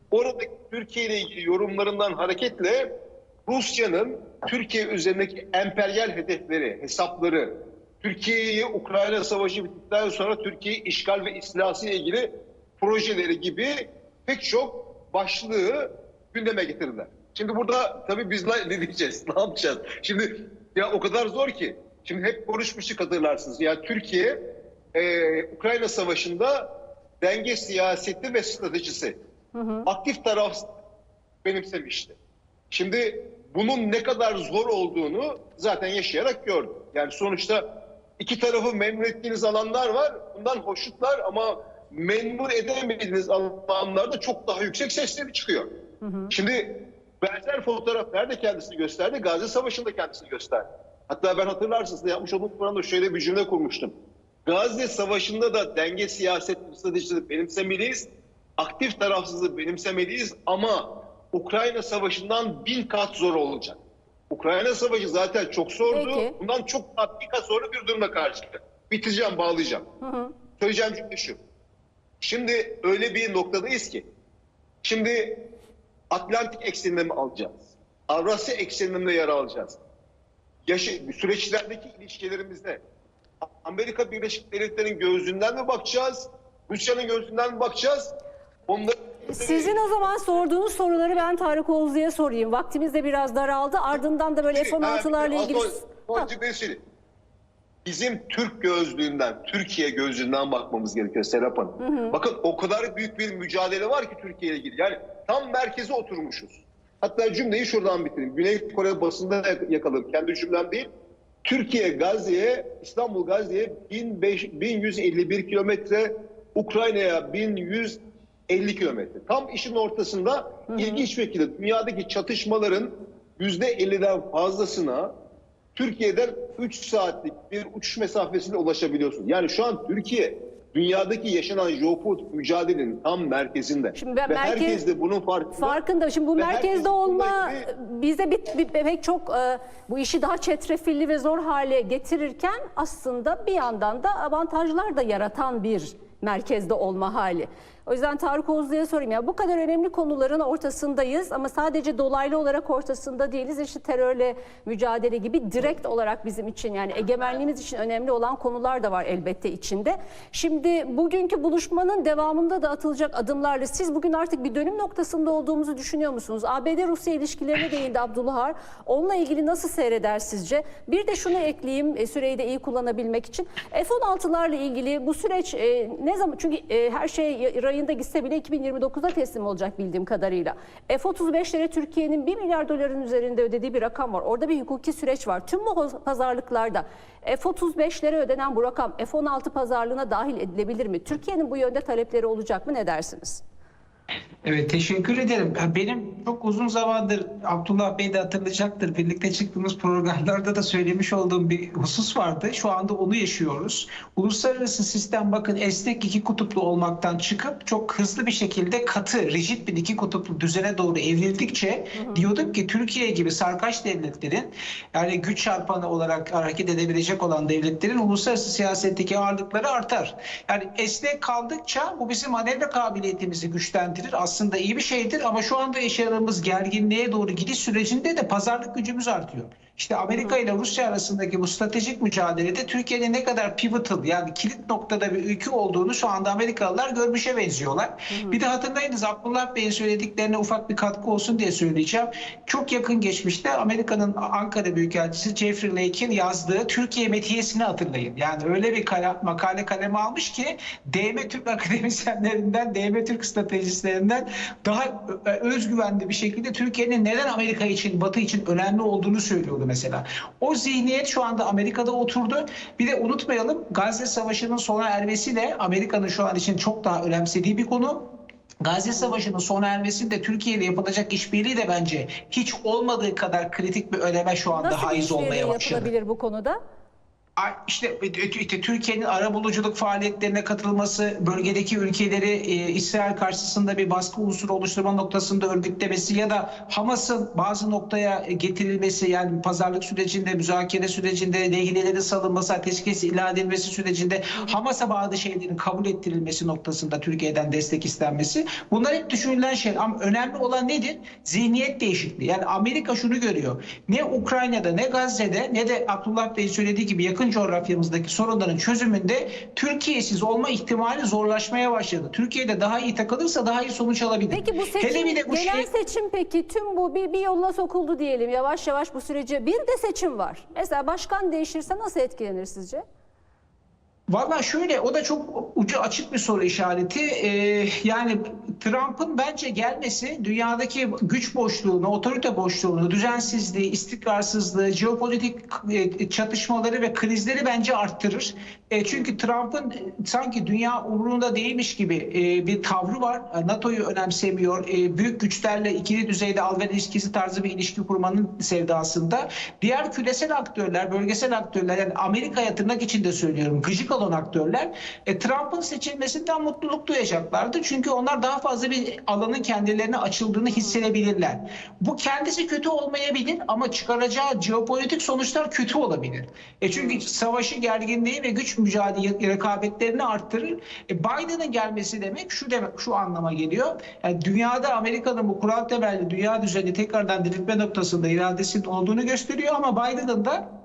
Orada Türkiye ile ilgili yorumlarından hareketle Rusya'nın Türkiye üzerindeki emperyal hedefleri, hesapları, Türkiye'yi Ukrayna Savaşı bittikten sonra Türkiye işgal ve istilası ile ilgili projeleri gibi pek çok başlığı gündeme getirdiler. Şimdi burada tabii biz ne diyeceğiz, ne yapacağız? Şimdi ya o kadar zor ki. Şimdi hep konuşmuştuk hatırlarsınız. Ya Türkiye e, Ukrayna Savaşı'nda denge siyaseti ve stratejisi aktif taraf benimsemişti. Şimdi bunun ne kadar zor olduğunu zaten yaşayarak gördüm. Yani sonuçta iki tarafı memnun ettiğiniz alanlar var. Bundan hoşnutlar ama memnun edemediğiniz alanlarda çok daha yüksek sesleri çıkıyor. Şimdi benzer fotoğraf nerede kendisini gösterdi? Gazi Savaşı'nda kendisini gösterdi. Hatta ben hatırlarsınız yapmış olduğum programda şöyle bir cümle kurmuştum. Gazze Savaşı'nda da denge siyaset stratejisini benimsemeliyiz. Aktif tarafsızlığı benimsemeliyiz ama Ukrayna Savaşı'ndan bin kat zor olacak. Ukrayna Savaşı zaten çok zordu. Peki. Bundan çok daha bin kat sonra bir durumla karşı. Bitireceğim, bağlayacağım. Söyleyeceğim cümle şu. Şimdi öyle bir noktadayız ki. Şimdi Atlantik ekseninde mi alacağız? Avrasya ekseninde yer alacağız? Yaşı, süreçlerdeki ilişkilerimizde Amerika Birleşik Devletleri'nin gözünden mi bakacağız? Rusya'nın gözünden mi bakacağız? Onları Sizin o zaman sorduğunuz soruları ben Tarık Oğuzlu'ya sorayım. Vaktimiz de biraz daraldı. Ardından da böyle F-16'larla ilgili... Ha. Bizim Türk gözlüğünden, Türkiye gözlüğünden bakmamız gerekiyor Serap Hanım. Bakın o kadar büyük bir mücadele var ki Türkiye ile ilgili. Yani tam merkeze oturmuşuz. Hatta cümleyi şuradan bitireyim. Güney Kore basında yakaladım. Kendi cümlem değil. Türkiye Gazze'ye, İstanbul Gazze'ye 1500 1151 kilometre, Ukrayna'ya 1150 kilometre. Tam işin ortasında ilginç bir şekilde dünyadaki çatışmaların %50'den fazlasına Türkiye'den 3 saatlik bir uçuş mesafesine ulaşabiliyorsun. Yani şu an Türkiye dünyadaki yaşanan jeopolitik mücadelenin tam merkezinde. Şimdi ben Ve merkez- herkes de bunun farkında. Farkında. Şimdi bu merkezde olma ilgili- bize bir, bir- pek çok e, bu işi daha çetrefilli ve zor hale getirirken aslında bir yandan da avantajlar da yaratan bir merkezde olma hali. O yüzden Tarık Oğuzlu'ya sorayım ya bu kadar önemli konuların ortasındayız ama sadece dolaylı olarak ortasında değiliz. İşte terörle mücadele gibi direkt olarak bizim için yani egemenliğimiz için önemli olan konular da var elbette içinde. Şimdi bugünkü buluşmanın devamında da atılacak adımlarla siz bugün artık bir dönüm noktasında olduğumuzu düşünüyor musunuz? ABD-Rusya ilişkilerine değindi Abdullah Har. Onunla ilgili nasıl seyreder sizce? Bir de şunu ekleyeyim e, süreyi de iyi kullanabilmek için. F-16'larla ilgili bu süreç e, ne zaman? Çünkü e, her şey rayında gitse bile 2029'da teslim olacak bildiğim kadarıyla. F-35'lere Türkiye'nin 1 milyar doların üzerinde ödediği bir rakam var. Orada bir hukuki süreç var. Tüm bu pazarlıklarda F-35'lere ödenen bu rakam F-16 pazarlığına dahil edilebilir mi? Türkiye'nin bu yönde talepleri olacak mı? Ne dersiniz? Evet teşekkür ederim. Benim çok uzun zamandır Abdullah Bey de hatırlayacaktır. Birlikte çıktığımız programlarda da söylemiş olduğum bir husus vardı. Şu anda onu yaşıyoruz. Uluslararası sistem bakın esnek iki kutuplu olmaktan çıkıp çok hızlı bir şekilde katı, rigid bir iki kutuplu düzene doğru evrildikçe diyorduk ki Türkiye gibi sarkaç devletlerin yani güç çarpanı olarak hareket edebilecek olan devletlerin uluslararası siyasetteki ağırlıkları artar. Yani esnek kaldıkça bu bizim manevra kabiliyetimizi güçlendirir. Aslında iyi bir şeydir ama şu anda yaşadığımız gerginliğe doğru gidiş sürecinde de pazarlık gücümüz artıyor. İşte Amerika ile Rusya arasındaki bu stratejik mücadelede Türkiye'nin ne kadar pivotal yani kilit noktada bir ülke olduğunu şu anda Amerikalılar görmüşe benziyorlar. Bir de hatırlayınız Abdullah Bey'in söylediklerine ufak bir katkı olsun diye söyleyeceğim. Çok yakın geçmişte Amerika'nın Ankara Büyükelçisi Jeffrey Lake'in yazdığı Türkiye metiyesini hatırlayın. Yani öyle bir kale, makale kaleme almış ki DM Türk akademisyenlerinden, DM Türk stratejistlerinden daha ö- özgüvenli bir şekilde Türkiye'nin neden Amerika için, Batı için önemli olduğunu söylüyordu mesela. O zihniyet şu anda Amerika'da oturdu. Bir de unutmayalım Gazze Savaşı'nın sona ermesiyle Amerika'nın şu an için çok daha önemsediği bir konu. Gazze Savaşı'nın sona ermesinde Türkiye ile yapılacak işbirliği de bence hiç olmadığı kadar kritik bir öneme şu anda Nasıl bir haiz işbirliği olmaya başladı. yapılabilir bu konuda? İşte işte Türkiye'nin arabuluculuk faaliyetlerine katılması, bölgedeki ülkeleri e, İsrail karşısında bir baskı unsuru oluşturma noktasında örgütlemesi ya da Hamas'ın bazı noktaya getirilmesi yani pazarlık sürecinde, müzakere sürecinde, rehinelerin salınması, ateşkes ilan edilmesi sürecinde Hamas'a bazı şeylerin kabul ettirilmesi noktasında Türkiye'den destek istenmesi. Bunlar hep düşünülen şey ama önemli olan nedir? Zihniyet değişikliği. Yani Amerika şunu görüyor. Ne Ukrayna'da ne Gazze'de ne de Abdullah Bey'in söylediği gibi yakın coğrafyamızdaki sorunların çözümünde Türkiye'siz olma ihtimali zorlaşmaya başladı. Türkiye'de daha iyi takılırsa daha iyi sonuç alabilir. Peki bu seçim, Hele bir de bu genel şey- seçim peki tüm bu bir, bir yolla sokuldu diyelim yavaş yavaş bu sürece. Bir de seçim var. Mesela başkan değişirse nasıl etkilenir sizce? Valla şöyle o da çok ucu açık bir soru işareti. Ee, yani Trump'ın bence gelmesi dünyadaki güç boşluğunu, otorite boşluğunu, düzensizliği, istikrarsızlığı, jeopolitik e, çatışmaları ve krizleri bence arttırır. E, çünkü Trump'ın e, sanki dünya umurunda değilmiş gibi e, bir tavrı var. E, NATO'yu önemsemiyor. E, büyük güçlerle ikili düzeyde alver ilişkisi tarzı bir ilişki kurmanın sevdasında. Diğer küresel aktörler, bölgesel aktörler yani Amerika'ya tırnak içinde söylüyorum gıcık olan aktörler e, Trump'ın seçilmesinden mutluluk duyacaklardı. Çünkü onlar daha fazla bir alanın kendilerine açıldığını hissedebilirler. Bu kendisi kötü olmayabilir ama çıkaracağı jeopolitik sonuçlar kötü olabilir. E çünkü savaşı, gerginliği ve güç mücadele rekabetlerini arttırır. E Biden'ın gelmesi demek şu demek şu anlama geliyor. Yani dünyada Amerika'nın bu kural temelli dünya düzeni tekrardan diriltme noktasında iradesinin olduğunu gösteriyor ama Biden'ın da